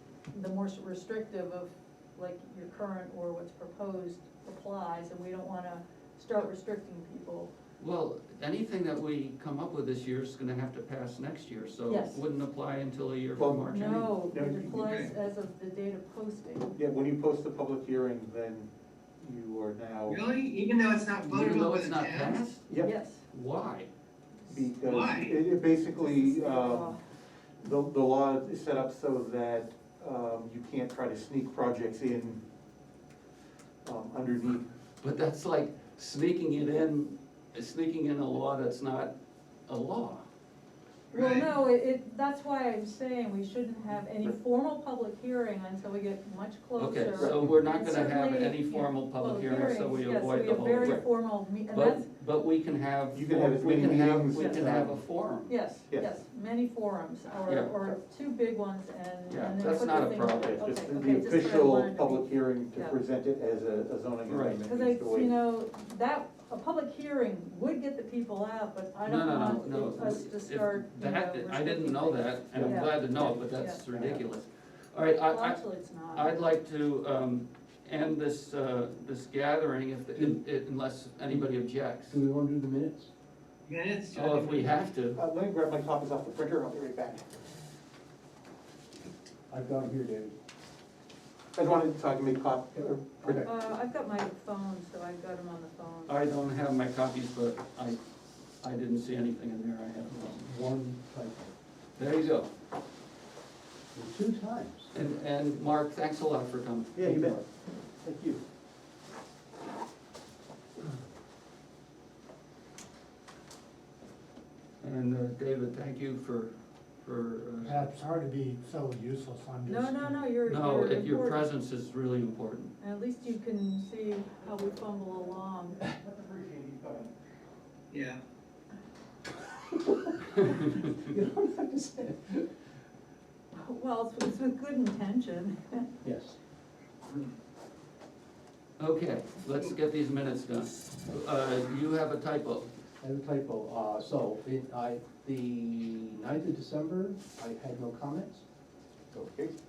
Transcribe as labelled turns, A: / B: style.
A: the more restrictive of, like, your current or what's proposed applies, and we don't wanna start restricting people.
B: Well, anything that we come up with this year is gonna have to pass next year, so it
A: Yes.
B: wouldn't apply until a year
C: Well,
B: from March. anyway.
A: No,
C: No, you-
A: it applies as of the date of posting,
C: Yeah, when you post the public hearing, then you are now.
D: Really? Even though it's not
B: Oh. Even
D: voted
B: though
D: on by
B: it's
D: the
B: not
D: town?
B: passed,
C: Yep,
A: yes.
B: why?
C: because
D: Why?
C: it, it basically,
A: Uh,
C: um, the, the law is set up so that, um, you can't try to sneak projects in, um, underneath.
B: But that's like sneaking it in, sneaking in a law that's not a law.
A: Well,
D: Right.
A: no, it, it, that's why I'm saying we shouldn't have any formal public hearing until we get much
B: Okay,
A: closer.
B: so we're not
A: And
B: gonna have
A: certainly,
B: any
A: yeah,
B: formal public hearings, so we
A: hearings, yes,
B: avoid the whole.
A: we have very
B: Right.
A: formal, me- and that's,
B: But, but we can have.
C: You can have as
B: we
C: many
B: can have-
C: meetings
B: We
C: as,
B: can have
C: uh,
B: a forum.
A: yes,
C: Yes.
A: yes, many forums, or,
B: Yeah.
A: or two big ones and.
B: Yeah,
A: and then
B: that's
A: put the
B: not a
A: thing-
B: problem.
A: Okay,
C: It's just
A: okay,
C: the
A: just what I wanted
C: official
A: to be-
C: public hearing to
A: Yeah.
C: present it as a a zoning
B: Right.
C: amendment.
A: Cause I,
C: is the way-
A: you know, that, a public hearing would get the people out, but I
B: No,
A: don't
B: no,
A: want
B: no,
A: it-
B: no.
A: us to
B: If
A: start, you know,
B: That, I didn't
A: restricting
B: know
A: things.
B: that, and I'm
A: Yeah.
B: glad to know, it, but that's ridiculous. All right, I,
A: Well,
B: I,
A: actually, it's not.
B: I'd like to, um, end this, uh, this gathering if, if- unless anybody objects.
E: Do we want to do the minutes?
D: Minutes?
B: Oh, if we have to,
C: Uh, let me grab my copies off the printer, I'll be right back.
E: I've got them here, David.
C: I just wanted to talk to make cop, or print
E: Okay.
A: Uh, I've got my phone, so I've got them on the phone.
B: I don't have my copies, but I, I didn't see anything in there, I have it all.
E: One typo,
B: There you go,
E: Well, two times.
B: and, and Mark, thanks a lot for coming.
C: Yeah, you bet. Thank you.
B: And, uh, David, thank you for, for, uh,
F: Pat, sorry to be so useless, I'm
A: No,
F: just.
A: no, no, you're,
B: no,
A: you're
B: it- your
A: important.
B: presence is really important.
A: And at least you can see how we fumble along.
D: Yeah.
E: You don't have to say it.
A: Well, it's, it's with good intention.
E: Yes.
B: Okay, let's get these minutes done. Uh, you have a typo,
E: I have a typo, uh, so, it, I, the ninth of December, I had no comments.
C: Okay.